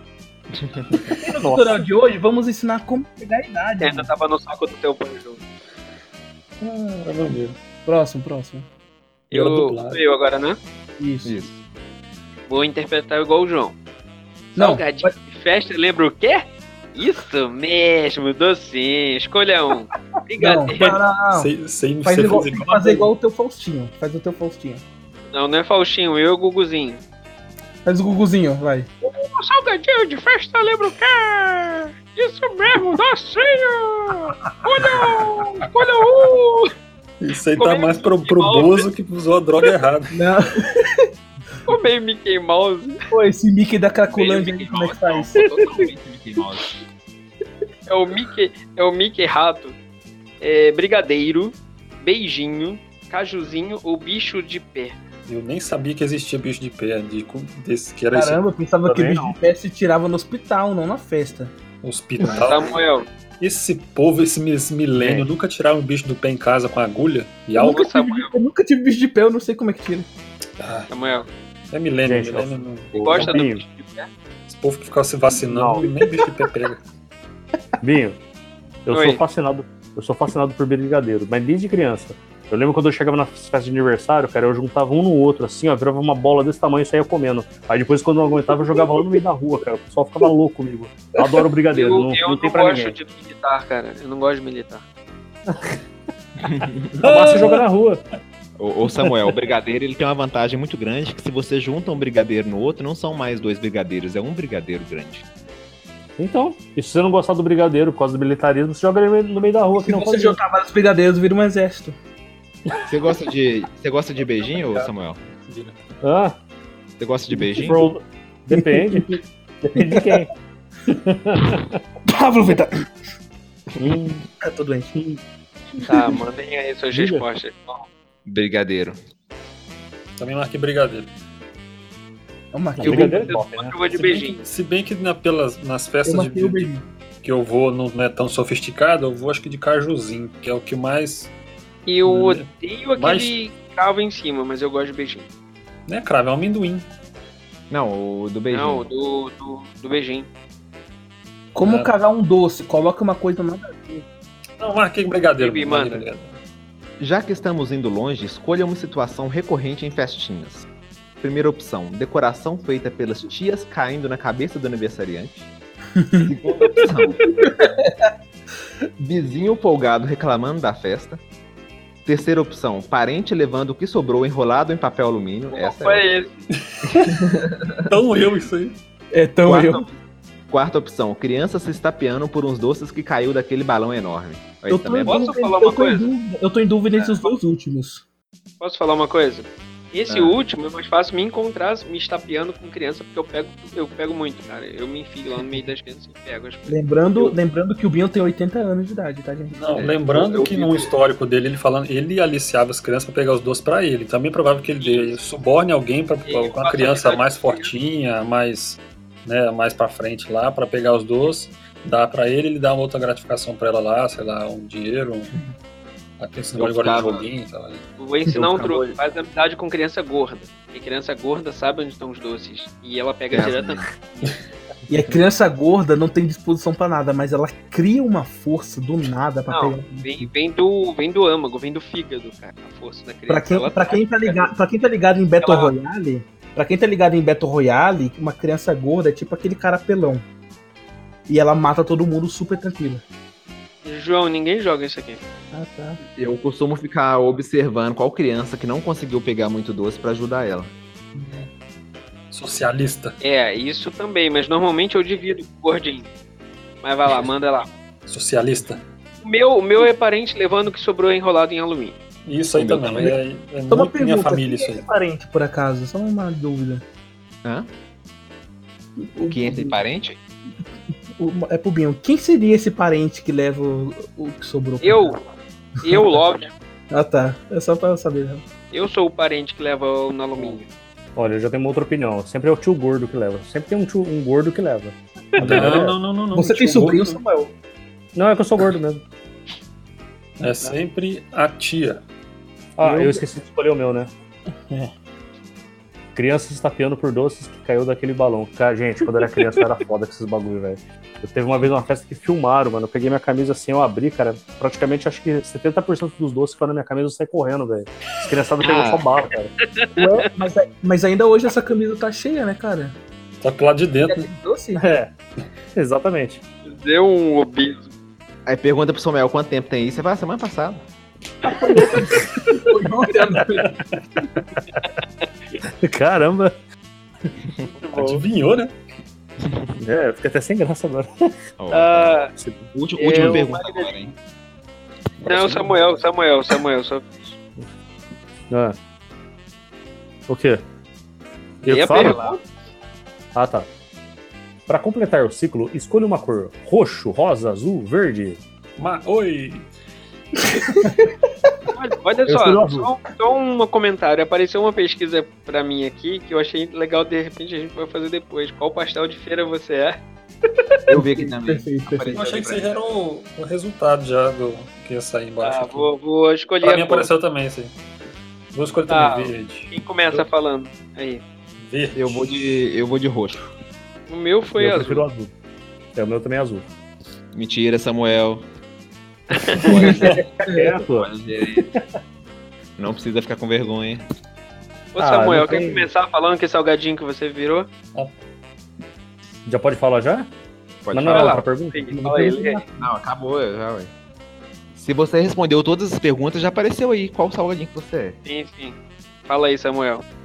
E no tutorial de hoje, vamos ensinar como pegar a idade. Ainda tava no saco do teu banjo. Ah, era maneiro. Hum. Próximo, próximo. Eu era Eu, dublado. sou eu agora, né? Isso. Isso. Vou interpretar igual o João. Não, Salgadinho de festa, lembra o quê? Isso mesmo, docinho. Escolha um. não, Brigadeiro. não, não. Sem, sem Faz sem igual, fazer tem que fazer igual o teu Faustinho. Faz o teu Faustinho. Não, não é Faustinho, eu e o Guguzinho. Faz o Guguzinho, vai. Salgadinho de festa, lembra o quê? Isso mesmo, docinho. Olha, olha um. Isso aí tá Comer mais pro, pro futebol, Bozo que usou a droga errada. Não. Comei Mickey Mouse. Pô, esse Mickey da Cracolândia aí, Mickey como é que Mouse, faz? Totalmente Mickey Mouse. É o Mickey, é o Mickey Rato. É, brigadeiro, beijinho, cajuzinho ou bicho de pé. Eu nem sabia que existia bicho de pé, de, desse, que era esse Caramba, eu pensava que Também bicho de pé se tirava no hospital, não na festa. hospital. Samuel, Esse povo, esse, mi- esse É. milênio, nunca tiraram um bicho do pé em casa com agulha e Eu algo. nunca, Algo, tive, eu nunca tive bicho de pé, eu não sei como é que tira. Ah, Samuel. é milênio, Gente, milênio não. Você gosta do Binho, bicho de pé? Esse povo que ficava se vacinando, nem bicho de pé pega. Binho, eu Oi. sou fascinado. Eu sou fascinado por brigadeiro, mas desde criança. Eu lembro quando eu chegava na festa de aniversário, cara, eu juntava um no outro, assim, ó, virava uma bola desse tamanho e saía comendo. Aí depois, quando eu não aguentava, eu jogava lá no meio da rua, cara. O pessoal ficava louco comigo. Eu adoro Eu, brigadeiro, eu não, não, não tem pra gosto ninguém. de militar, cara. Eu não gosto de militar. Basta jogar na rua. Ô, ô, Samuel, o brigadeiro ele tem uma vantagem muito grande que se você junta um brigadeiro no outro, não são mais dois brigadeiros, é um brigadeiro grande. Então, e se você não gostar do brigadeiro por causa do militarismo, você joga ele no meio da rua, que Se não você pode. jogar vários brigadeiros, vira um exército. Você gosta de, você gosta de beijinho, Samuel? Ah, Você gosta de beijinho? pro- Depende. Depende de quem. Pablo Vittar. Hum, Eu Ah, tô doente. Tá, mandem aí suas Diga. respostas. Bom, Brigadeiro. Também marquei brigadeiro. Eu marquei não, o beijinho. brigadeiro é top, né? eu vou de Se bem que- beijinho. Se bem que na- pelas, nas Eu festas é de, marquei o de, beijinho. que eu vou não é tão sofisticado, eu vou acho que de cajuzinho, que é o que mais. E eu Hum. odeio Mas- aquele cravo em cima, mas eu gosto de beijinho. Né, cravo? É um amendoim. Não, o do beijinho. Não, do, do, do beijinho. Como É. cagar um doce? Coloca uma coisa na. Não, marquei brigadeiro. Bibi, marquei manda. brigadeiro. Já que estamos indo longe, escolha uma situação recorrente em festinhas. Primeira opção, decoração feita pelas tias caindo na cabeça do aniversariante. Segunda opção, vizinho folgado reclamando da festa. Terceira opção, parente levando o que sobrou enrolado em papel alumínio. Essa é Foi ótima. esse. Então eu isso aí. É tão Quarta, eu. quarta opção, criança se estapeando por uns doces que caiu daquele balão enorme. Aí Eu tô, também em é bom. Posso dúvida, falar eu uma tô em coisa? dúvida- eu tô em dúvida entre os dois últimos. Posso falar uma coisa? Esse Ah. último é mais fácil me encontrar me estapeando com criança, porque eu pego, eu pego muito, cara. Eu me enfio lá no meio das crianças e pego as coisas. Lembrando, lembrando que o Binho tem 80 anos de idade, tá, gente? Não, É, lembrando eu- eu que vi num que- histórico dele, ele falando, ele aliciava as crianças pra pegar os doces pra ele. Também é provável que ele dê, suborne alguém para Ele uma passa criança habilidade mais pra fortinha, mais, né, mais para frente lá pra pegar os doces, dá pra ele, ele dá uma outra gratificação pra ela lá, sei lá, um dinheiro, um... aquele Eu negócio agora de ficava- joguinho, sei lá. Vou ensinar Eu um ficava truque. olhando. Faz amizade com criança gorda. Porque criança gorda sabe onde estão os doces. E ela pega É, diretamente. E a criança gorda não tem disposição pra nada, mas ela cria uma força do nada pra Não, pegar. vem, vem do, vem do âmago, vem do fígado, cara. A força da criança. Pra quem, Ela pra, sabe. né? quem tá ligado, pra quem tá ligado em Battle Ela- Royale, pra quem tá ligado em Battle Royale, uma criança gorda é tipo aquele cara pelão. E ela mata todo mundo super tranquila. João, ninguém joga isso aqui. Ah, tá. Eu costumo ficar observando qual criança que não conseguiu pegar muito doce pra ajudar ela. Socialista. É, isso também, mas normalmente eu divido com o gordinho. Mas vai lá, manda lá. Socialista. O meu, o meu é parente levando o que sobrou enrolado em alumínio. Isso aí Meu também. também. É, é Só uma muito minha pergunta, família quem isso é esse aí. parente, por acaso? Só uma dúvida. Hã? O que entra em parente? O- é pro Binho. Quem seria esse parente que leva o, o que sobrou? Eu, eu, lógico, Ah, tá. É só pra eu saber. né? eu sou o parente que leva o no alumínio. Olha, eu já tenho uma outra opinião. Sempre é o tio gordo que leva. Sempre tem um, tio, um gordo que leva. A verdade é Não, essa. não, não, não, né? não. Você tem Tio sobrinho, gordo Samuel? Não, é que eu sou gordo mesmo. É sempre a tia. Ah, Eu- eu esqueci de escolher o meu, né? Criança se estapeando por doces que caiu daquele balão. Cara, gente, quando eu era criança eu era foda com esses bagulho, velho. Eu teve uma vez uma festa que filmaram, mano. Eu peguei minha camisa assim, eu abri, cara. Praticamente acho que 70% dos doces que foram na minha camisa eu saí correndo, velho. As criançadas pegam Ah. só barro, cara. Ué, mas, é, mas ainda hoje essa camisa tá cheia, né, cara? Só que lá de dentro. É doce? É. Exatamente. Deu um obeso. Aí pergunta pro Samuel quanto tempo tem isso. Você fala, semana passada. Caramba. Adivinhou, né? É, eu fiquei até sem graça agora. Ah, última, eu- última pergunta agora, hein? não, Samuel, Samuel, Samuel. Só... Ah. O quê? Eu ia que falo? perguntar. Ah, tá. Pra completar o ciclo, escolha uma cor: roxo, rosa, azul, verde. Ma Oi! Olha, olha Eu escolhi o só, azul. só, só um comentário. Apareceu uma pesquisa pra mim aqui que eu achei legal, de repente a gente vai fazer depois. Qual pastel de feira você é? Eu vi aqui também. Perfeito, perfeito. Eu achei que você já era o, o resultado já do que ia sair embaixo. Ah, aqui. vou, vou escolher Pra mim a cor. apareceu também esse aí. Vou escolher Tá. também verde. Quem começa falando? Aí. Verde. Eu vou de, eu vou de roxo. O meu foi eu azul. prefiro azul. É, o meu também é azul. Mentira, Samuel. É, pô. Não precisa ficar com vergonha. Ô Ah, Samuel, não quer tem- começar falando que salgadinho que você virou? Já pode falar já? Pode Mas não falar. era falar. outra pergunta? Sim, fala aí, lê aí. Não, acabou já, ué. Se você respondeu todas as perguntas, já apareceu aí qual salgadinho que você é. Sim, sim. Fala aí, Samuel.